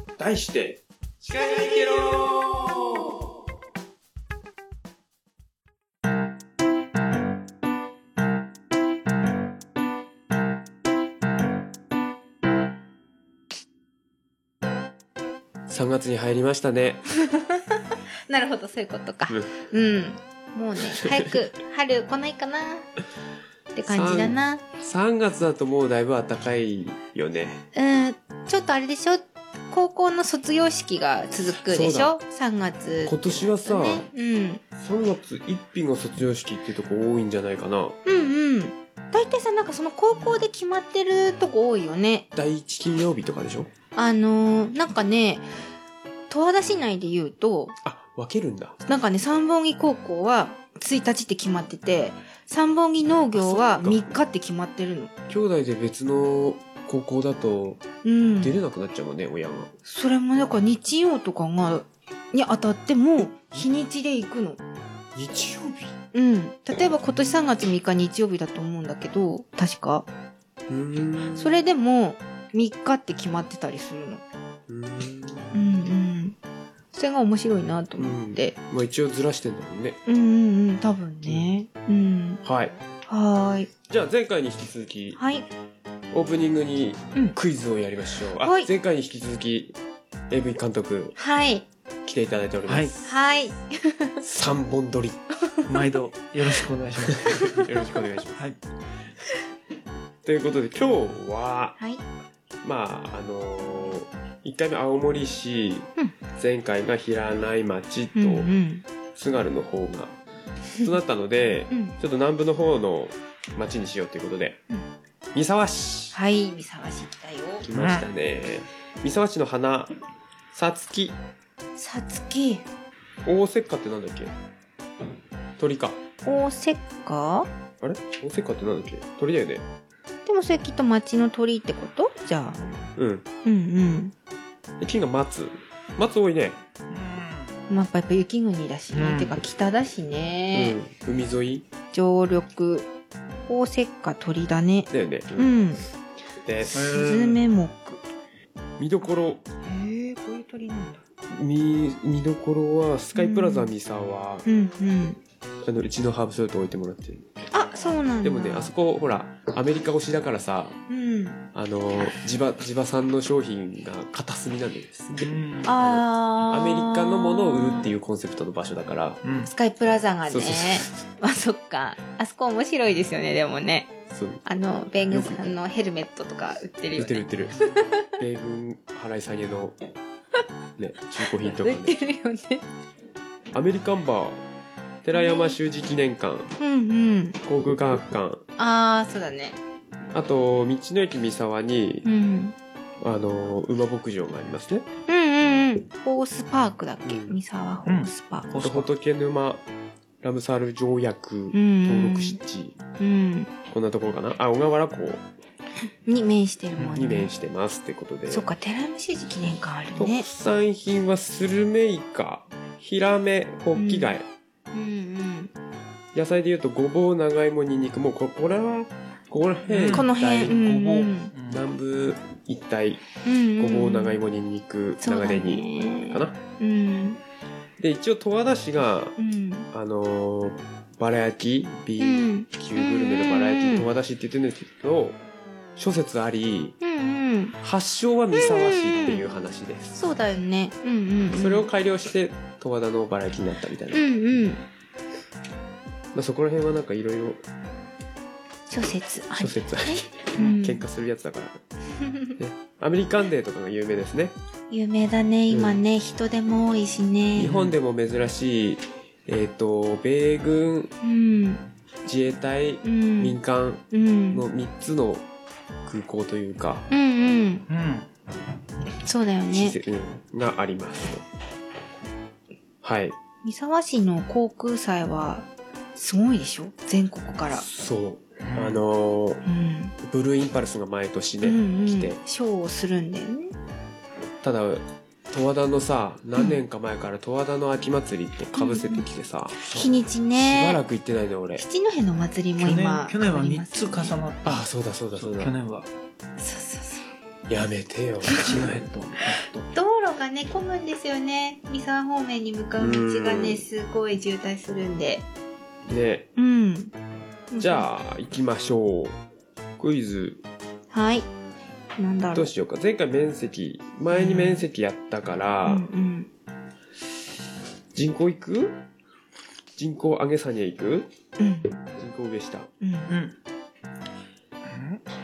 題して、近いけろ3月に入りましたねなるほどそういうことかうんうんも うね早く春来ないかなって感じだな3月だともうだいぶ暖かいよねうんちょっとあれでしょ高校の卒業式が続くでしょ3月今年はさ、ねうん3月1日が卒業式っていうとこ多いんじゃないかなうんうん大体さなんかその高校で決まってるとこ多いよね第1金曜日とかでしょあのーなんかね十和田市内で言うとあ分けるんだなんかね三本木高校は1日って決まってて三本木農業あはそうか3日って決まってるの兄弟で別の高校だとうん出れなくなっちゃうもんね、親がそれもだから日曜とかがに当たっても日にちで行くの。日曜日うん、例えば今年3月3日日曜日だと思うんだけど確かうーんそれでも3日って決まってたりするのうーうんんうんそれが面白いなと思ってまあ一応ずらしてんだもんねうんうんうん多分ねうんはいはーいじゃあ前回に引き続きはいオープニングにうんクイズをやりましょう、あはい前回に引き続き AV 監督はい来ていただいております、はい三本 撮り。毎度よろしくお願いしま す。よろしくお願いしまはい。す。ということで今日は、はいまあ、あのー、1回目青森市、うん前回が平内町とうんうん津軽の方が、となったので、うんちょっと南部の方の町にしようということで、うん三沢市、はい三沢市来たよ来ましたね。三沢市の花、さつき、さつき大せっかってなんだっけ鳥か。おせっかあれ大せっかってなんだっけ鳥だよね。でもそれきっと町の鳥ってことじゃあうん。うんで金が松。松多いね。うんまあやっぱやっぱ雪国だしね、うんてか北だしね、うん、海沿い常緑宝石か鳥だねだよね。う、んです。スズメ目見どころ、へえこういう鳥なんだ見、見どころは、スカイプラザ三沢、うんうんあの、うちのハーブソルト置いてもらってる。あそうなんだでもね、あそこ、ほら、アメリカ推しだからさ、うんあの、地場、地場産の商品が片隅なんです。あーアメリカのものを売るっていううコンセプトの場所だから、うん。スカイプラザがねそうそうあそっかあそこ面白いですよねでもねそう、あのベングさんのヘルメットとか売ってる売よってる売ねってる。 米軍払い下げの、ね、中古品とか売ってね。るよねアメリカンバー、寺山修司記念館、うんうん航空科学館、ああそうだねあと、道の駅三沢にう、んあの、馬牧場がありますね。うんうんうん。ホースパークだっけ、うん三沢ホースパーク。あと仏沼、ラムサール条約う、ん。登録湿地、うん。こんなところかな。あ、小川原港に面してるもんね。に面してますってことで。そっか、寺山修司記念館ある特ね。産品はスルメイカ、ヒラメ、ホッキ貝。うん野菜で言うとごぼう、長芋、ニンニク。もうここれは、ここら辺う一ん。帯。この辺、うんごぼううん南部一帯、うん。ごぼう、長い芋、ニンニク、長ネギかな。。うん。で、一応十和田市が、うん。あのーバラ焼き、ビうーん。級グルメのバラ焼うんき、十和田市って言ってるんですけど、諸説あり、うんうん。発祥は三沢市っていう話です。そうだよね。うんうん。それを改良して、十和田のバラ焼きになったみたいな。うまんうん。あ、そこら辺はなんかいろいろ諸説あ諸り。説あり、うん喧嘩するやつだから。 アメリカンデーとかが有名ですね。有名だね、今ね、人でも多いしね。日本でも珍しい、えっ、と、米軍、うん。自衛隊う、民ん。間うん。の3つの空港というか、うんうん。うん。そうだよ施ね。設うんがありますと。はい。三沢市の航空祭はすごいでしょ全国から。そう。あ、のーうん。ブルーインパルスが毎年うんうね、ん来て、ショーをするんだよね。ただ、十和田のさ何年か前から十和田の秋祭りとかぶせてきてさ、日にちしばねらく行ってないの俺七戸のお祭りも去年今去年はありま3すつね重なっあたそうだそうだそうだ去年はそうそうそうやめてよ七戸と道路がね混むんですよね三沢方面に向かう道がねすごい渋滞するんででうんじゃあ行きましょうクイズあはいなんだどろううしようか前回面積前に面積やったから、うんうん人口行く人口上げ下げ行くうん人口上下うんうんうんあーで